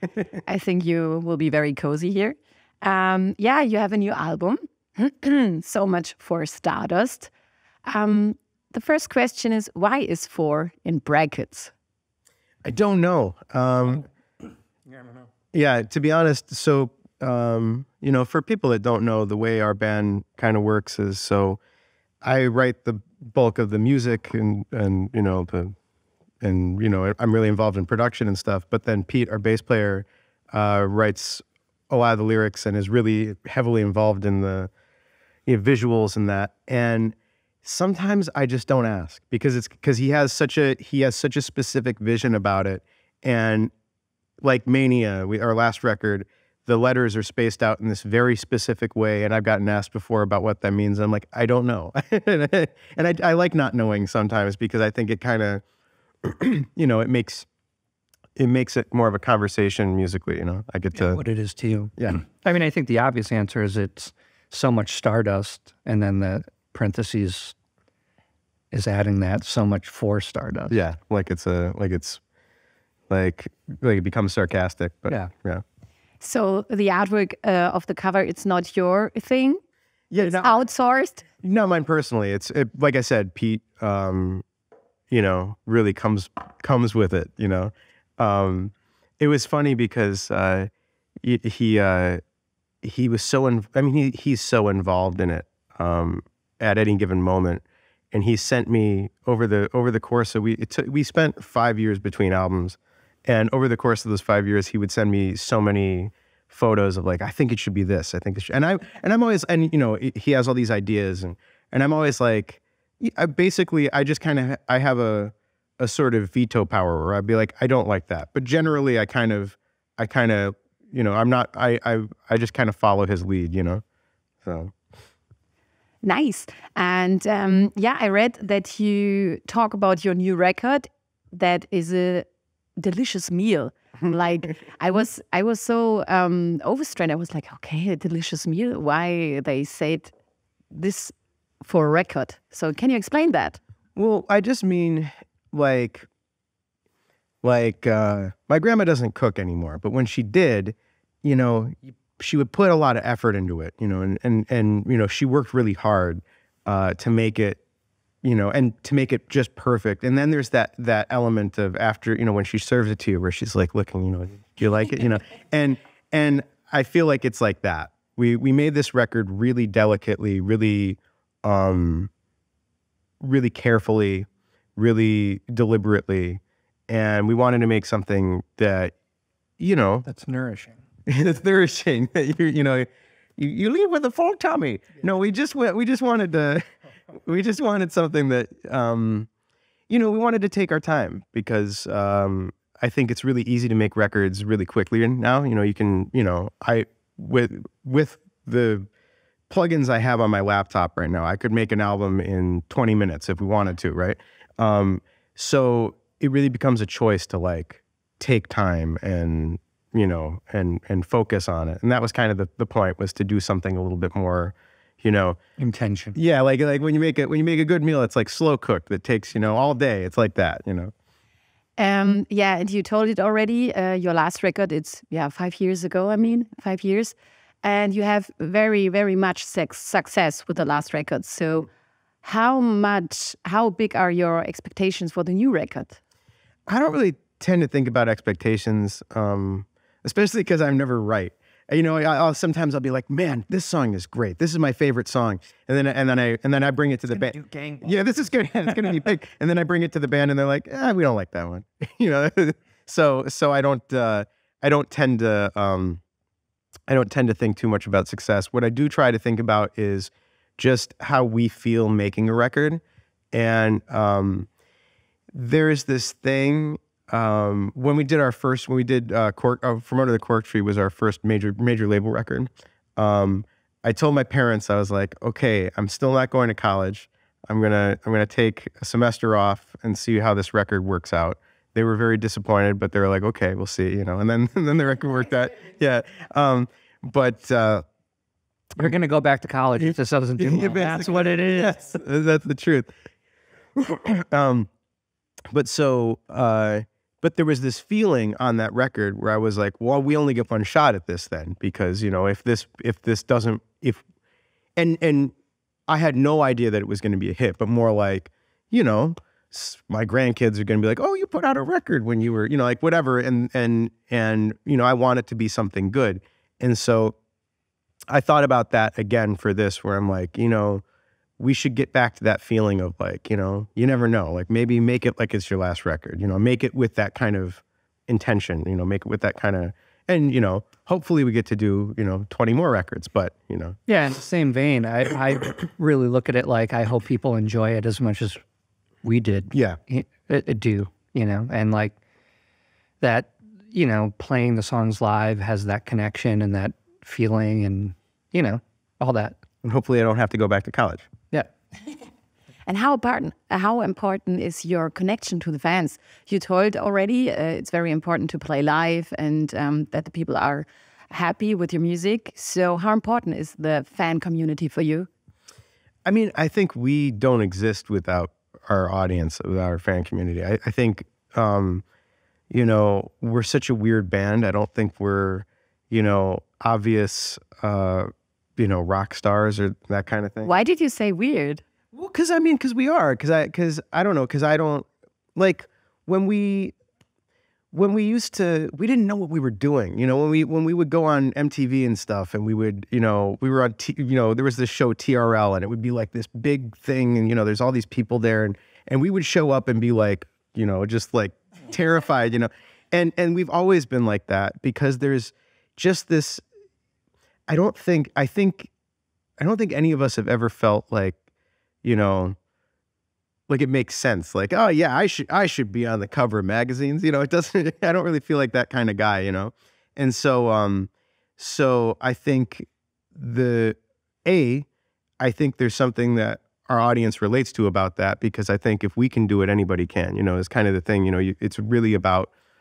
I think you will be very cozy here. Um, yeah, you have a new album. so much for Stardust. Um, the first question is why is for in brackets? I don't know. Um, Yeah, I don't know. yeah, to be honest, so um, you know, for people that don't know, the way our band kind of works is so I write the bulk of the music and and you know the and you know I'm really involved in production and stuff. But then Pete, our bass player, uh, writes a lot of the lyrics and is really heavily involved in the you know, visuals and that. And sometimes I just don't ask because it's because he has such a he has such a specific vision about it. And like Mania, we, our last record, the letters are spaced out in this very specific way. And I've gotten asked before about what that means. I'm like, I don't know. and I, I like not knowing sometimes because I think it kind of, you know, it makes it makes it more of a conversation musically. You know, I get to What it is to you. yeah. I mean, I think the obvious answer is it's so much stardust, and then the parentheses is adding that so much for stardust. Yeah, like it's a like it's like like it becomes sarcastic, but Yeah. yeah, So the artwork uh, of the cover, it's not your thing. yeah. It's No, outsourced. not mine personally. It's it, like I said, Pete. Um, you know, really comes comes with it. You know, um, it was funny because uh, he he, uh, he was so. In, I mean, he he's so involved in it um, at any given moment, and he sent me over the over the course of we it took, we spent five years between albums, and over the course of those five years, he would send me so many photos of like I think it should be this. I think it should, and I and I'm always and you know he has all these ideas and and I'm always like I basically I just kind of I have a a sort of veto power where I'd be like I don't like that, but generally I kind of I kind of you know I'm not I I I just kind of follow his lead, you know, so. Nice. And um, yeah, I read that you talk about your new record that is a delicious meal. like I was I was so um overstrained. I was like, okay, a delicious meal. Why they said this for a record. So can you explain that? Well, I just mean like like uh my grandma doesn't cook anymore, but when she did, you know, she would put a lot of effort into it, you know, and and and you know, she worked really hard uh to make it you know, and to make it just perfect. And then there's that that element of after, you know, when she serves it to you where she's like looking, you know, do you like it, you know? And and I feel like it's like that. We we made this record really delicately, really um really carefully, really deliberately, and we wanted to make something that, you know, That's nourishing. it's nourishing. That you you know, you, you leave with a full tummy. No, we just went. We just wanted to. We just wanted something that, um, you know, we wanted to take our time because um, I think it's really easy to make records really quickly and now. You know, you can, you know, I with with the plugins I have on my laptop right now, I could make an album in 20 minutes if we wanted to, right? Um, so it really becomes a choice to like take time and you know and and focus on it. And that was kind of the, the point was to do something a little bit more, you know, Intention. yeah, like like when you make it when you make a good meal, it's like slow cooked that takes you know all day. It's like that, you know. Um, yeah, and you told it already. Uh, your last record, it's yeah, five years ago. I mean, five years, and you have very, very much sex success with the last record. So, how much, how big are your expectations for the new record? I don't really tend to think about expectations, um, especially because I'm never right. You know, I, I'll sometimes I'll be like, "Man, this song is great. This is my favorite song," and then and then I and then I bring it to the band. Yeah, this is good. it's gonna be big. And then I bring it to the band, and they're like, eh, "We don't like that one." you know, so so I don't uh, I don't tend to um, I don't tend to think too much about success. What I do try to think about is just how we feel making a record, and um, there is this thing um, when we did our first when we did uh, cork uh, from under the cork tree was our first major major label record um, i told my parents i was like okay i'm still not going to college i'm gonna i'm gonna take a semester off and see how this record works out they were very disappointed but they were like okay we'll see you know and then and then the record worked out yeah um, but uh, You're gonna go back to college this doesn't do well. That's what it is. Yes, that's the truth. um, but so, uh, but there was this feeling on that record where I was like, well, we only get one shot at this then, because you know, if this if this doesn't if and and I had no idea that it was going to be a hit, but more like, you know, my grandkids are going to be like, "Oh, you put out a record when you were, you know, like whatever," and and and you know, I want it to be something good, and so I thought about that again for this, where I'm like, you know, we should get back to that feeling of like, you know, you never know, like maybe make it like it's your last record, you know, make it with that kind of intention, you know, make it with that kind of, and you know, hopefully we get to do, you know, 20 more records, but you know, Yeah, in the same vein, I, I really look at it like I hope people enjoy it as much as we did yeah, it, it uh, uh, do, you know, and like that, you know, playing the songs live has that connection and that feeling and, you know, all that. and hopefully I don't have to go back to college. And how important how important is your connection to the fans? You told already uh, it's very important to play live and um, that the people are happy with your music. So how important is the fan community for you? I mean, I think we don't exist without our audience, without our fan community. I, I think, um, you know, we're such a weird band. I don't think we're, you know, obvious, uh, you know, rock stars or that kind of thing. Why did you say weird? Well, because I mean, because we are, because I, because I don't know, because I don't like when we when we used to we didn't know what we were doing you know when we when we would go on mtv and stuff and we would you know we were on T, you know there was this show trl and it would be like this big thing and you know there's all these people there and and we would show up and be like you know just like terrified you know. And and we've always been like that because there's just this i don't think i think i don't think any of us have ever felt like you know like it makes sense like oh yeah i should i should be on the cover of magazines you know it doesn't i don't really feel like that kind of guy you know? And so um so i think the a i think there's something that our audience relates to about that because i think if we can do it anybody can you know it's kind of the thing you know you, it's really about